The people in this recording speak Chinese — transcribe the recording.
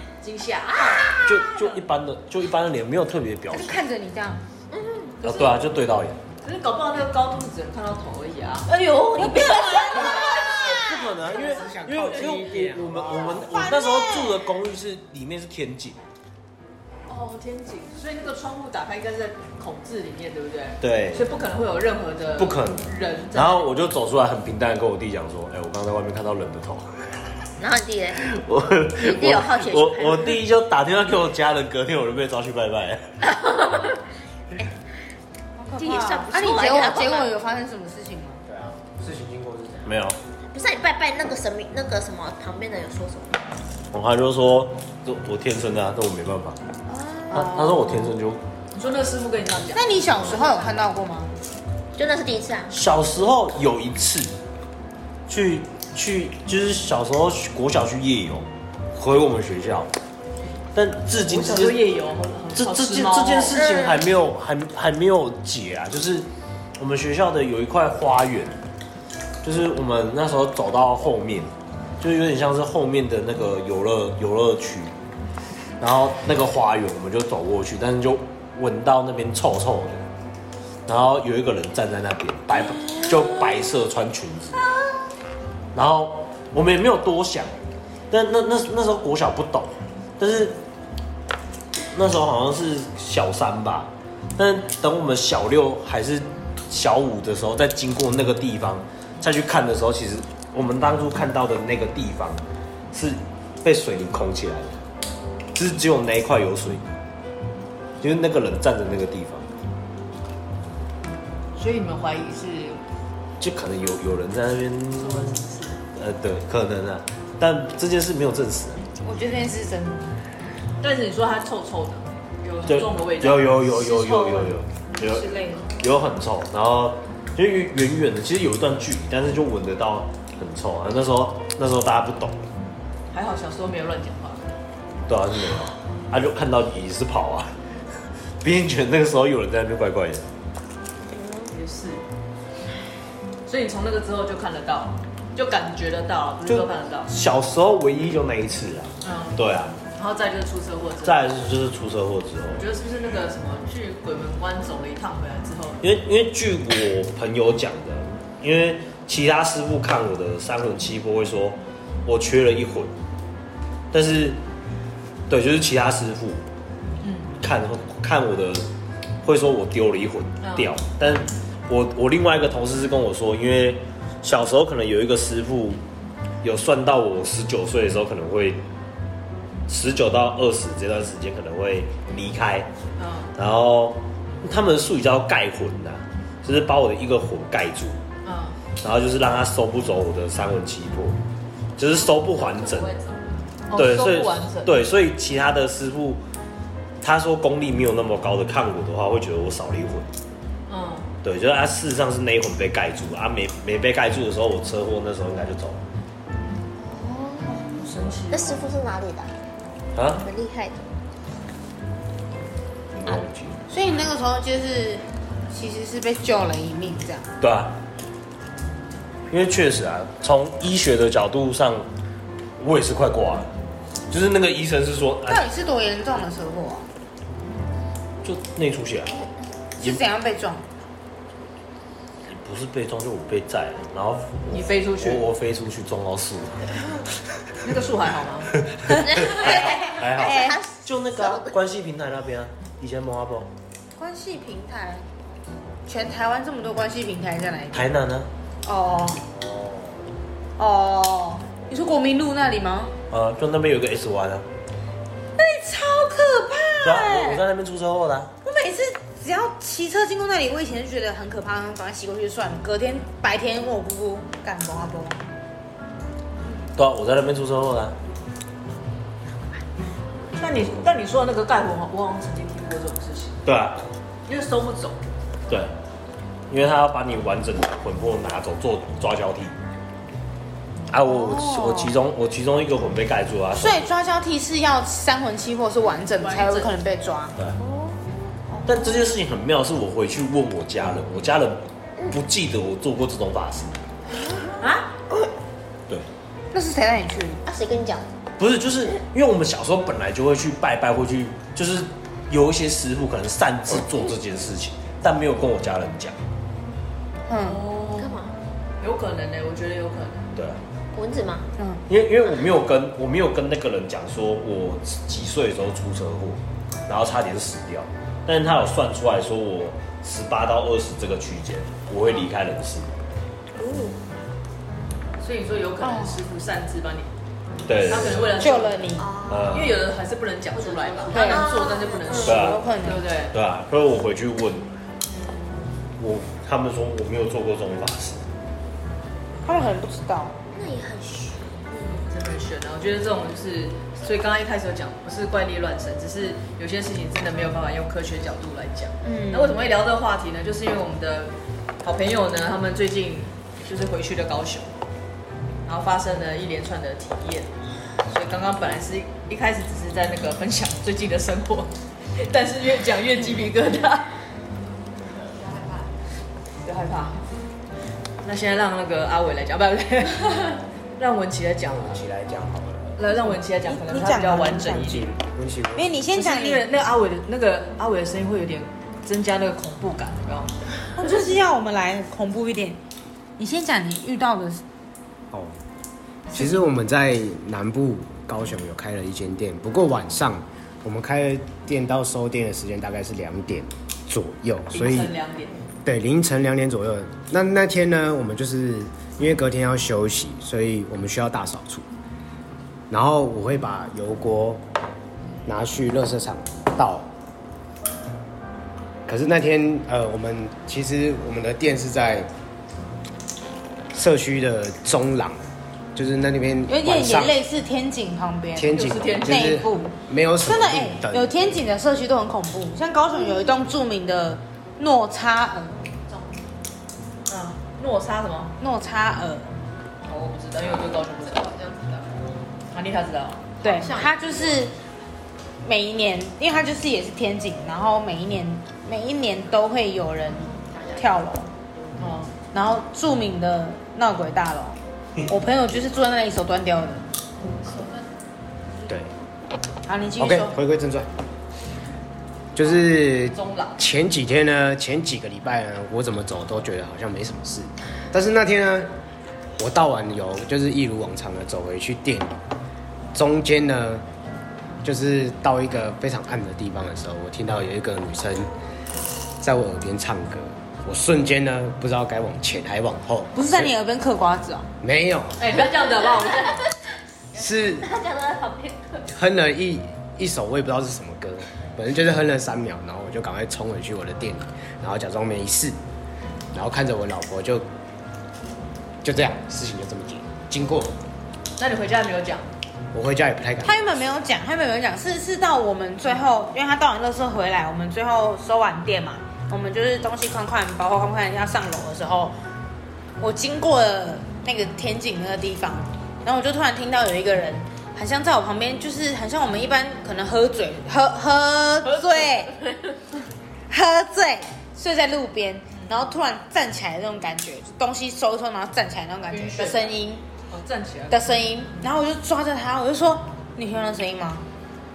惊吓啊！就就一般的，就一般的脸，没有特别表他就情。看着你这样，啊，对啊，就对到眼。可是搞不好那个高度只能看到头而已啊。嗯哎呦，你不要不可能啊，因为只想因为靠近一因为点我我们好我不好们我那时候住的公寓是里面是天井，哦，天井，所以那个窗户打开应该是在孔字里面，对不对？对所以不可能会有任何的不可能人在。然后我就走出来，很平淡的跟我弟讲说：“哎、我刚刚在外面看到人的头。然后你弟嘞， 我”你弟有好奇我心我我弟就打电话给我家人，隔天我就被抓去拜拜。弟也算不啊，你错结啊果。结果有发生什么事情吗？对啊，事情经过是这样。没有，不是啊你拜拜那个神明那个什么旁边的有说什么？我妈就说：“我我天生的、啊，但我没办法。哦他”他说我天生就你说那个师傅跟你这样讲，那你小时候有看到过吗？就那是第一次啊。小时候有一次去去，就是小时候去国小去夜游，回我们学校，但至今我小这时候件夜游，好这好这时件髦哦这件事情还没有还还没有解啊，就是我们学校的有一块花园，就是我们那时候走到后面，就是有点像是后面的那个游乐游乐区，然后那个花园我们就走过去，但是就闻到那边臭臭的，然后有一个人站在那边，白就白色穿裙子，然后我们也没有多想，但那那那时候国小不懂，但是那时候好像是小三吧，但等我们小六还是小五的时候，再经过那个地方再去看的时候，其实我们当初看到的那个地方是被水泥空起来的，就是只有那一块有水泥，就是那个人站的那个地方，所以你们怀疑是就可能有有人在那边，做了什么事？呃，对，可能啊，但这件事没有证实、啊，我觉得这件事是真的。但是你说它臭臭的，有就很重的味道。有有有有有有有嗯有有之类的。有很臭，然后就远远远的，其实有一段距离，但是就闻得到很臭啊。那时候那时候大家不懂，还好小时候没有乱讲话。对啊，是没有啊，啊就看到也是跑啊。 边觉得那个时候有人在那边怪怪的，也是。所以你从那个之后就看得到，就感觉得到，不是说看得到。小时候唯一就那一次啊。嗯，对啊，然后再就是出车祸之后，再来是就是出车祸之后我，觉得是不是那个什么去鬼门关走了一趟回来之后，因为因为据我朋友讲的，因为其他师傅看我的三魂七魄会说，我缺了一魂，但是对，就是其他师傅嗯，看看我的，会说我丢了一魂嗯掉，但我我另外一个同事是跟我说，因为小时候可能有一个师傅有算到我十九岁的时候可能会十九到二十这段时间可能会离开，嗯然后他们的术语叫盖魂呐、就是把我的一个魂盖住，嗯，然后就是让他收不走我的三魂七魄，就是收不完整。哦对，收所以不完整，对，所以其他的师傅，他说功力没有那么高的看我的话，会觉得我少了一魂。嗯，对，就是他事实上是那一魂被盖住，啊没没被盖住的时候，我车祸那时候应该就走了好神嗯奇哦。那师傅是哪里的啊？啊，很厉害的。我忘记了所以你那个时候就是其实是被救了一命这样。对啊，因为确实啊，从医学的角度上，我也是快挂了，就是那个医生是说，到啊，底是多严重的车祸啊？就内出血啊，是怎样被撞？不是被撞，就我被载了，然后你飞出去，我我飞出去撞到树，那个树还好吗？还好，哎就那个啊、关系平台那边啊，以前蒙阿波。关系平台，全台湾这么多关系平台在哪里？台南啊呢、哦哦，你说国民路那里吗？呃，就那边有一个 S 弯啊，那里超可怕对啊，我哎、我在那边出车祸的啊、我每次只要骑车经过那里，我以前就觉得很可怕，赶快骑过去就算了。隔天白天问我姑姑干什么不？对啊，我在那边出车祸的啊、 那你但你说的那个盖火，我好像曾经听过这种事情，对啊，因为收不走。对，因为他要把你完整的魂魄拿走做抓交替。啊，我我我其中我其中一个魂被盖住啊，所以抓交替是要三魂七魄是完整的完才整有可能被抓。对。但这件事情很妙，是我回去问我家人，我家人不记得我做过这种法事。啊？对，那是谁带你去？啊，谁跟你讲？不是，就是因为我们小时候本来就会去拜拜，会去，就是有一些师傅可能擅自做这件事情，但没有跟我家人讲。嗯干嘛？哦有可能呢、我觉得有可能。对啊，蚊子吗？嗯，因为因为我没有跟我没有跟那个人讲说我几岁的时候出车祸，然后差点死掉，但是他有算出来说我十八到二十这个区间我会离开人世。所以你说有可能师傅擅自帮你，对，他可能为哦了救了，你，啊哦，呃因为有人还是不能讲出来嘛，不他能说能做但是不能对说，啊有可对能不。对？对啊，所以我回去问，我他们说我没有做过这种法事，他们可能不知道，那也很虚。真的很悬啊！我觉得这种就是，所以刚刚一开始有讲，不是怪力乱神，只是有些事情真的没有办法用科学角度来讲。嗯，那为什么会聊这个话题呢？就是因为我们的好朋友呢，他们最近就是回去了高雄，然后发生了一连串的体验。所以刚刚本来是一开始只是在那个分享最近的生活， 但是越讲越鸡皮疙瘩，不要害怕。那现在让那个阿伟来讲，不不对，让文琪来讲了一。起来讲好啊了。来让文琪来讲，啊可能你他比较讲啊完整一点。温习因为你先讲不是你因，为那个阿伟的那个阿伟的声音会有点增加那个恐怖感，有没有？就是要我们来恐怖一点。你先讲你遇到的，哦，其实我们在南部高雄有开了一间店，不过晚上我们开的店到收店的时间大概是两点左右，所凌以晨两点，对凌晨两点左右。那那天呢，我们就是因为隔天要休息，所以我们需要大扫除。然后我会把油锅拿去垃圾场倒。可是那天，呃，我们其实我们的店是在社区的中廊，就是那那边有晚点也上类似天井旁边，天井就是天就内是部没有什么真的路哎、灯有天井的社区都很恐怖。像高雄有一栋著名的诺差尔，嗯，诺莎什么？诺差尔，哦，我不知道，因为我对高雄不知道。好像知道。阿丽塔知道，对像，它就是每一年，因为它就是也是天井，然后每一年每一年都会有人跳楼，哦，然后著名的闹鬼大楼，我朋友就是住在那里手断掉的。对。好，你继续 OK，说。回归正传，就是中朗前几天呢，前几个礼拜呢，我怎么走都觉得好像没什么事，但是那天呢，我倒完油，就是一如往常的走回去店里，中间呢，就是到一个非常暗的地方的时候，我听到有一个女生在我耳边唱歌，我瞬间呢不知道该往前还往后，不是在你所以耳边嗑瓜子哦，没有，哎，不要这样子好不好？我们 现在是他讲到旁边客哼了一一首我也不知道是什么歌，反正就是哼了三秒，然后我就赶快冲回去我的店里，然后假装没事，然后看着我老婆就就这样，事情就这么经经过。那你回家没有讲？我回家也不太敢他，原本没有讲，他原本没有讲，是是到我们最后，因为他倒完垃圾回来，我们最后收完店嘛，我们就是东西款款，包括款款要上楼的时候，我经过了那个天井那个地方，然后我就突然听到有一个人，很像在我旁边，就是很像我们一般可能喝醉，喝喝醉，喝醉睡在路边，然后突然站起来的那种感觉，就东西收一收，然后站起来那种感觉晕眩的声音。 哦，站起来。的声音，然后我就抓着他，我就说：“你听到声音吗？